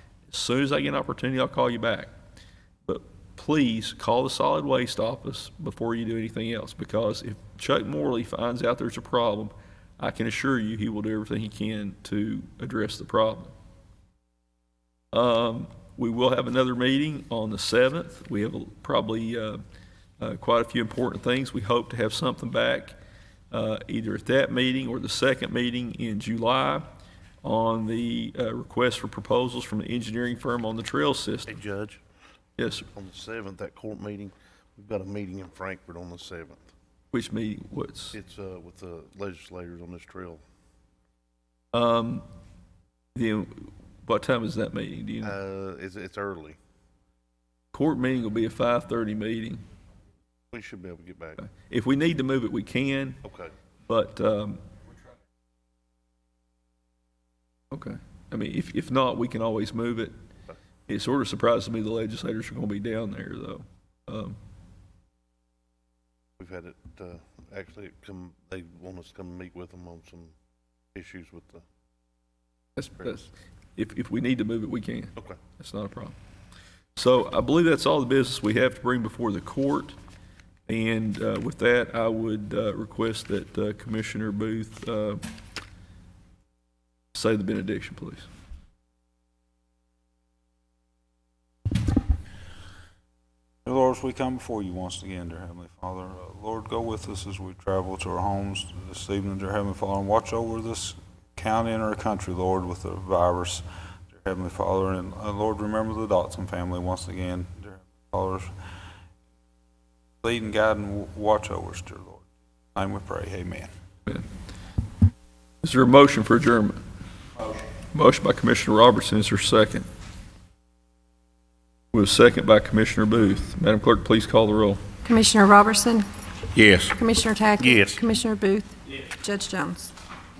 as soon as I get an opportunity, I'll call you back. But please call the solid waste office before you do anything else, because if Chuck Morley finds out there's a problem, I can assure you, he will do everything he can to address the problem. Um, we will have another meeting on the seventh. We have a- probably, uh, uh, quite a few important things. We hope to have something back, uh, either at that meeting or the second meeting in July on the, uh, request for proposals from the engineering firm on the trail Hey, system. Judge, Yes, sir. on the seventh, that court meeting, we've got a meeting in Frankfurt on the seventh. Which meeting, what's, It's, uh, with the legislators on this trail. um, then, what time is that meeting? Do you know? Uh, it's, it's early. Court meeting will be a five-thirty meeting. We should be able to get back. If we need to move it, we can, Okay. but, um, okay. I mean, if, if not, we can always move it. It sort of surprises me the legislators are gonna be down there, though. Um, We've had it, uh, actually, it come, they want us to come meet with them on some issues with the, that's, that's, if, if we need to move it, we can. okay. That's not a problem. So I believe that's all the business we have to bring before the court. And uh, with that, I would uh, request that uh, Commissioner Booth uh, say the benediction, please. Dear Lord, as we come before you once again, dear Heavenly Father, uh, Lord, go with us as we travel to our homes this evening, dear Heavenly Father, and watch over this county and our country, Lord, with the virus, dear Heavenly Father, and uh, Lord, remember the Dotson family once again, dear Heavenly Father. Lead and guide and w- watch over us, dear Lord. In your name we pray, amen. Is there a motion for adjournment? Motion by Commissioner Robertson, is there a second? With a second by Commissioner Booth. Madam Clerk, please call the roll. Commissioner Robertson, Yes. Commissioner Tackett. Yes. Commissioner Booth. Judge Jones.